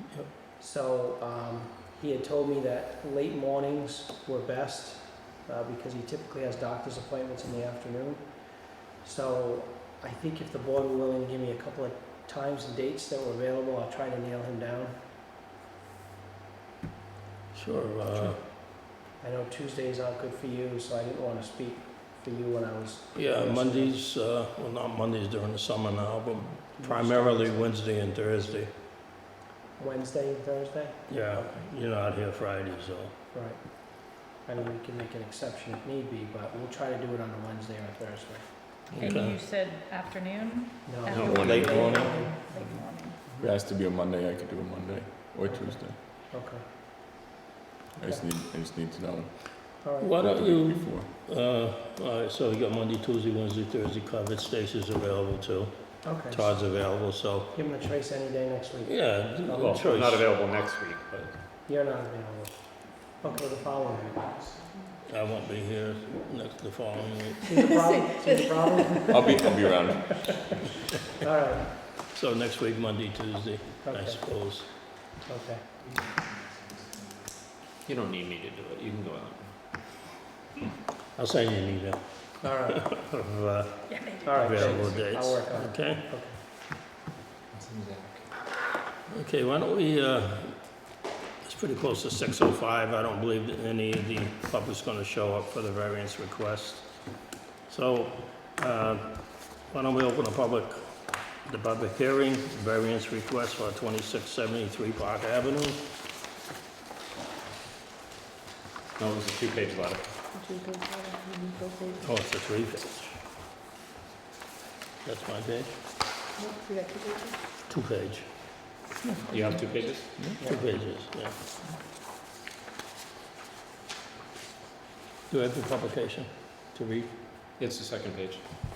Yep. So, um, he had told me that late mornings were best, uh, because he typically has doctor's appointments in the afternoon. So I think if the board were willing to give me a couple of times and dates that were available, I'll try to nail him down. Sure, uh, I know Tuesdays aren't good for you, so I didn't wanna speak for you when I was. yeah, Yes. Mondays, uh, well, not Mondays during the summer now, but primarily Wednesday and Thursday. Wednesday and Thursday? Yeah, you're not here Friday, so, Right. I know we can make an exception if need be, but we'll try to do it on a Wednesday or a Thursday. And Okay. you said afternoon? No, Afternoon. Late Oh, morning. Late morning. If it has to be a Monday, I could do a Monday or Tuesday. okay, I just need, I just need to know. all right. why the don't week you, before. uh, all right, so you got Monday, Tuesday, Wednesday, Thursday covered, Stacy's available too, Okay, so Todd's available, so, give him a trace any day next week. yeah, good Well, choice. available next week, but. You're not available. Okay, the following week. I won't be here next, the following week. See the problem? See the problem? I'll be, I'll be around. All right, So next week, Monday, Tuesday, I okay, suppose. okay. You don't need me to do it, you can go out. I'll send you an email All right, of, uh, Yeah, they do. all right, available thanks. dates. I'll work on it. Okay? Okay. Okay, why don't we, uh, it's pretty close to 6:05. I don't believe that any of the public's going to show up for the variance request. So uh, why don't we open a public, the public hearing, variance request for 2673 Park Avenue? No, it was a two-page letter. Would you go for it? You can go for it. Oh, it's a three page. That's my page? Nope, we got two pages. Two page, You have two pages? two pages, yeah. Do I have the publication to read? It's the second page.